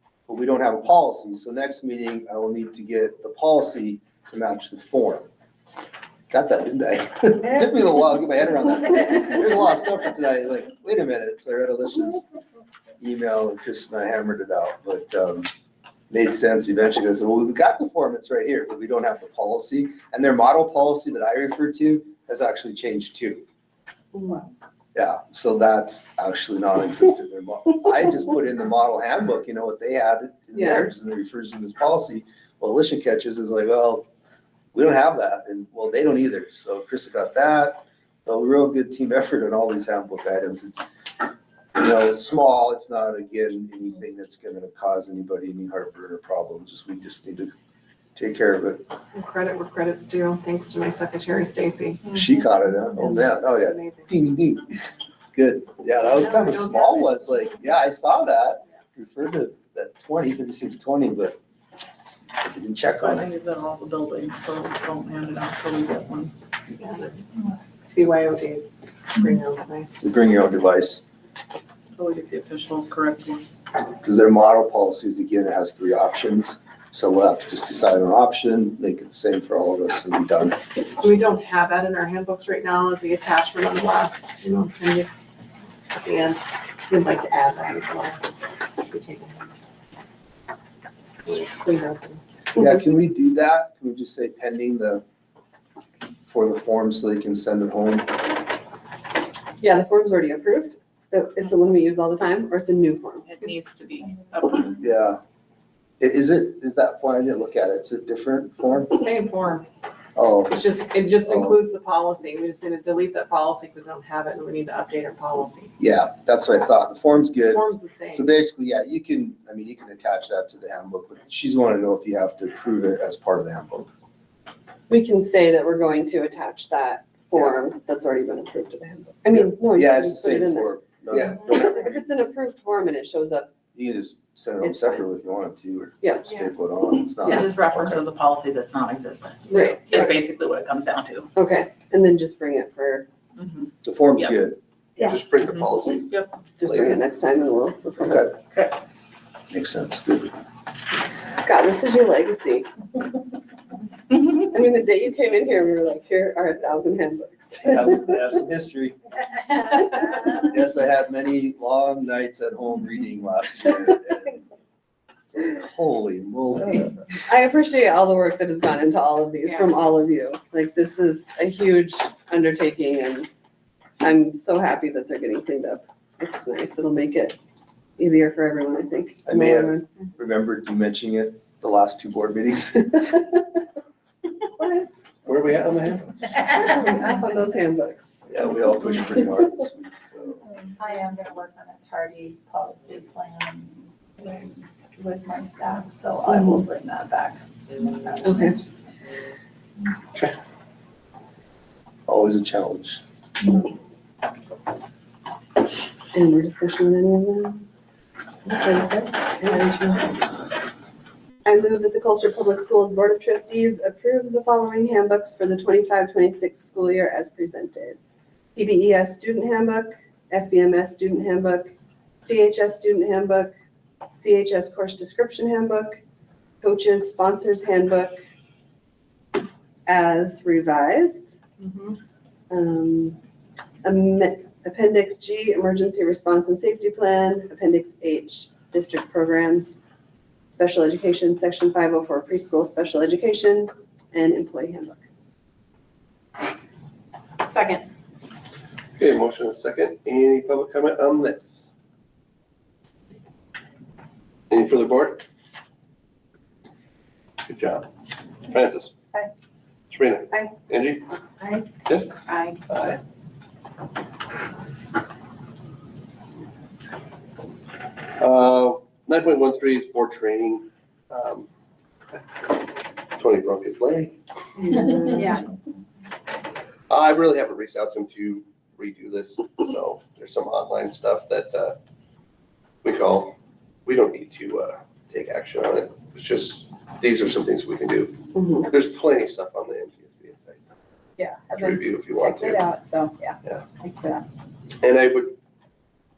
but we don't have a policy. So next meeting, I will need to get the policy to match the form. Got that, didn't I? Took me a little while to get my head around that. There's a lot of stuff for tonight, like, wait a minute, so I read Alicia's email, and Chris and I hammered it out, but, um, made sense eventually, because, well, we've got the form, it's right here, but we don't have the policy, and their model policy that I refer to has actually changed too. Yeah, so that's actually non-existent, their mo- I just put in the model handbook, you know, what they had in Yeah. theirs, and it refers to this policy. Well, Alicia catches is like, well, we don't have that, and, well, they don't either, so Chris got that, a real good team effort on all these handbook items. It's, you know, it's small, it's not, again, anything that's gonna cause anybody any heartburn or problems, just, we just need to take care of it. Credit where credit's due, thanks to my secretary Stacy. She caught it, huh? Oh, man, oh, yeah, Amazing. ding, ding, ding. Good, yeah, that was kind of a small one, it's like, yeah, I saw that, referred to that twenty, fifty-six, twenty, but I didn't check I on it. think it's in all the buildings, so don't hand it out till we get one. BYOD, bring out nice. Bring your own device, Till we get the official correct one. because their model policies, again, it has three options, so we'll have to just decide on an option, make it the same for all of us, and be done. We don't have that in our handbooks right now as the attachment on the last, you know, appendix. And we'd like to add that as well. We take it. It's cleaner. Yeah, can we do that? Can we just say pending the, for the form so they can send it home? Yeah, the form's already approved. The- It's the one we use all the time, or it's a new form. It needs to be approved. Yeah. I- Is it, is that form? I didn't look at it. It's a different form? It's the same form. Oh, It's just, it just Oh. includes the policy. We just need to delete that policy because we don't have it and we need to update our policy. yeah, that's what I thought. The form's good. Form's the same. So basically, yeah, you can, I mean, you can attach that to the handbook, but she's wanting to know if you have to approve it as part of the handbook. We can say that we're going to attach that form that's already been approved to the handbook. I mean, no, Oh, you Yeah, can it's the just put it same in there. form. No, Yeah, If it's an approved form and it shows up, you can just send it home It's fine. separately if you wanted to, or Yeah. staple it on. It's not. It just references a policy that's non-existent. right, Is basically what it comes down to. okay, and then just bring it for, Mm-hmm. The form's Yeah. good. Yeah. Just print the policy. just bring it next time and we'll. we'll come back. Okay. Makes sense. Good. Scott, this is your legacy. Mhm. I mean, the day you came in here, we were like, here are a thousand handbooks. Have have some history. Yes, I had many long nights at home reading last year. and it's like, Holy moly. I appreciate all the work that has gone into all of these from all of you. Like, this is a huge undertaking and I'm so happy that they're getting cleaned up. It's nice. It'll make it easier for everyone, I think. I may have remembered you mentioning it the last two board meetings. What? Where are we at on the handbooks? Up on those handbooks. Yeah, we all pushed pretty hard this week. so. I am gonna work on a tardy policy plan with my staff, so I will bring that back. Okay. Always a challenge. Any more discussion on any of them? Okay. I move that the Colchester Public Schools Board of Trustees approves the following handbooks for the 25-26 school year as presented. PBES Student Handbook, FBMS Student Handbook, CHS Student Handbook, CHS Course Description Handbook, Coaches Sponsors Handbook as revised. Mm-hmm. Um, amen- Appendix G, Emergency Response and Safety Plan. Appendix H, District Programs, Special Education, Section 504 Preschool Special Education, and Employee Handbook. Second. Okay, motion and second. Any public comment on this? Any further board? Good job. Francis? Aye. Sabrina? Aye. Angie? Aye. Tiff? Aye. Aye. Uh, nine point one three is board training. Um, Tony broke his leg. Yeah. Uh, I really haven't reached out to him to redo this, so there's some online stuff that, uh, we call, we don't need to, uh, take action on it. It's just, these are some things we can do. Mhm. There's plenty of stuff on the MTSB site Yeah, I've to been review if you want checking it to. out, so, yeah. Yeah. Thanks for that. And I would